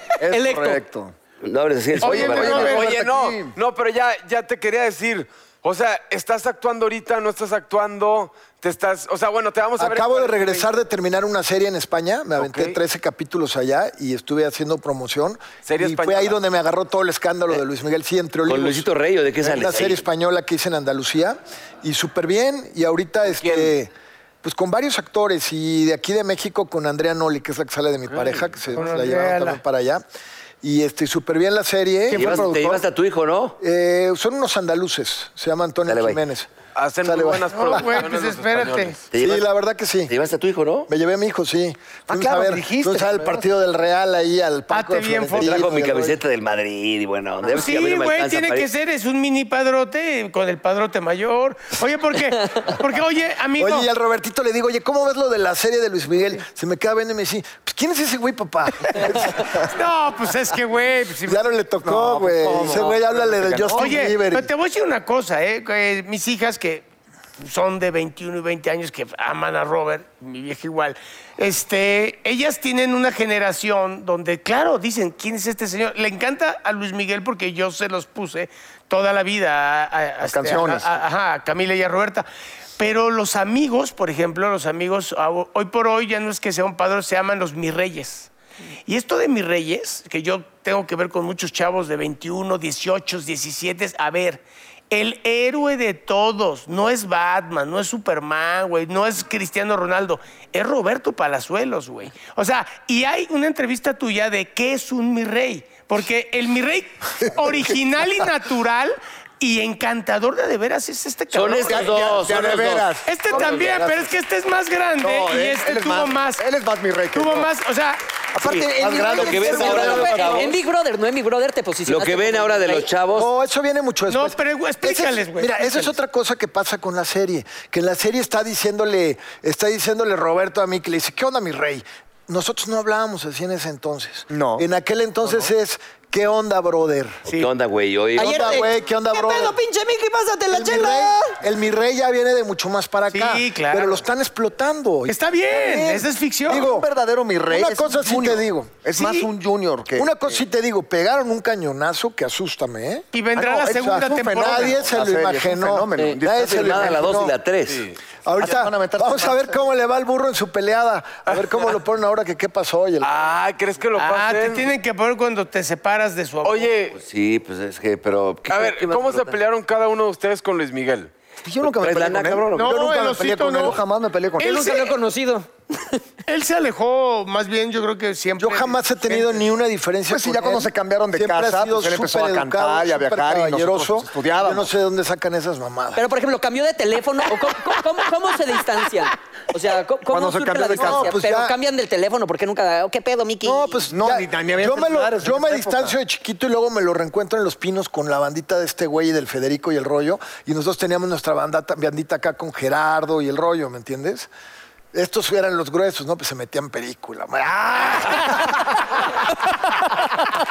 Es Electo. correcto. No hables así del señor Oye, gobernador. no, Oye, Roberto, no, aquí. no, pero ya, ya te quería decir. O sea, estás actuando ahorita, no estás actuando, te estás. O sea, bueno, te vamos a ver. Acabo de regresar de terminar una serie en España, me aventé Ok. 13 capítulos allá y estuve haciendo promoción. Serie y fue española. ahí donde me agarró todo el escándalo de Luis Miguel, sí, entre olivos. Luisito Rey o de qué Era sales Una ahí? serie española que hice en Andalucía y súper bien. Y ahorita, este, pues con varios actores y de aquí de México con Andrea Noli, que es la que sale de mi pareja, que se, Con se la Andrea, llevaron la- también para allá. Y este, súper bien la serie. Te llevas- te llevaste a tu hijo, ¿no? Eh, son unos andaluces, se llama Antonio Sale, bye. Jiménez. Hacen Sale, muy bye. buenas No, producciones. güey, pues los espérate. españoles. ¿Te Sí, llevas- la verdad que sí. Te llevaste a tu hijo, ¿no? Me llevé a mi hijo, sí. Fuimos Ah, claro, a ver, dijiste, fuimos a ver el ¿verdad? partido del Real ahí al Paco Hazte de bien, Florentino, Trajo mi y el rollo. camiseta del Madrid y bueno. a ver si pues a Ah, Sí, mí no me güey, alcanza tiene para que ir. ser, es un mini padrote con el padrote mayor. Oye, ¿por qué? Porque, oye, amigo. Oye, y al Robertito le digo, oye, ¿cómo ves lo de la serie de Luis Miguel? Se me queda viendo y me dice, pues, ¿quién es ese güey, papá? No, pues es que, güey. pues, si- ya no le tocó, pues, güey. ese güey, háblale del Justin Oye, Bieber. pero te voy a decir una cosa, ¿eh? Que Mis hijas que son de 21 y 20 años que aman a Robert, mi vieja igual. Este, ellas tienen una generación donde, claro, dicen, ¿quién es este señor? Le encanta a Luis Miguel porque yo se los puse toda la vida a, a- a- este, canciones. a- a- ajá, a Camila y a Roberta. Pero los amigos, por ejemplo, los amigos, ah, hoy por hoy ya no es que sea un padre, se llaman los mis reyes. Y esto de mis reyes, que yo tengo que ver con muchos chavos de 21, 18, 17, a ver, el héroe de todos no es Batman, no es Superman, güey, no es Cristiano Ronaldo, es Roberto Palazuelos, güey. O sea, y hay una entrevista tuya de qué es un mi rey, porque el mi rey original y natural y encantador de de veras es este cabrón. Son estos dos. de son los veras. dos. Este también, pero es que este es más grande No, y él- este él es tuvo más- más. él es más mi rey que Tuvo yo. más, o sea, Aparte, Sí, en más mi- grande en que mi- ves en mi- ahora en mi- de los en mi- chavos. en Big Brother, no en Big Brother te Lo posicionaste. que ven como ahora de rey. los chavos. No, Oh, eso viene mucho después. No, pero, güey, Ese es- explícales, güey, Mira, esa es explícales. otra cosa que pasa con la serie. Que en la serie está diciéndole, está diciéndole Roberto a mí que le dice, ¿qué onda, mi rey? Nosotros no hablábamos así en ese entonces. No. En aquel entonces es, ¿qué onda, brother? ¿Qué onda, güey? Oye, ¿Qué onda, te- güey? ¿Qué onda, brother? pedo, pinche Mickey? Pásate la El mi, rey, chela. el mi rey ya viene de mucho más para Sí, acá. claro. Pero lo están explotando. Está bien, esa es ficción. Digo, un verdadero mi rey. Una es un cosa sí te junior. digo. Es más un junior que. Una cosa sí te digo, pegaron un cañonazo que asústame, ¿eh? Y vendrá la segunda es un temporada. fenómeno. Nadie se La lo serie es un imaginó. fenómeno. Nadie Está se lo nada, la dos y imaginó. la tres. Ahorita Van a meter vamos a semana. ver cómo le va al burro en su peleada. A ver cómo lo ponen ahora que qué pasó. Oye, Ah, ¿crees que lo ah, pasen? te tienen que poner cuando te separas de su abuelo. Oye, Sí, pues es que, pero. ¿qué- a ver, qué más ¿cómo se preguntas? pelearon cada uno de ustedes con Luis Miguel? Yo nunca me Pues ¿Traes peleé lana, con él. cabrón, o qué? Yo No, nunca el me osito peleé con él. no. Yo jamás me peleé con Él él. se- Nunca lo he conocido. Él se alejó, más bien yo creo que siempre. Yo jamás he tenido ni una diferencia. Pues sí, con ya cuando él. se cambiaron de Siempre ha casa, sido pues él empezó a súper cantar educado, y a súper viajar y caballeroso. nosotros estudiábamos. Yo no sé de dónde sacan esas mamadas. Pero, por ejemplo, cambió de teléfono. ¿o cómo, cómo- cómo- cómo se distancian? O sea, ¿cómo, cómo Cuando se surge cambió la de casa. distancia? No, pues Pero ya- cambian del teléfono. ¿Por qué nunca? "Oh, ¿Qué pedo, Mickey? No, pues No, ya- ni- ni había yo me, lo- celulares en yo me esa distancio época. de chiquito y luego me lo reencuentro en Los Pinos con la bandita de este güey y del Federico y el rollo. Y nosotros teníamos nuestra bandata, bandita acá con Gerardo y el rollo, ¿me entiendes? Estos eran los gruesos, ¿no? Pues se metían película. ¡Ah!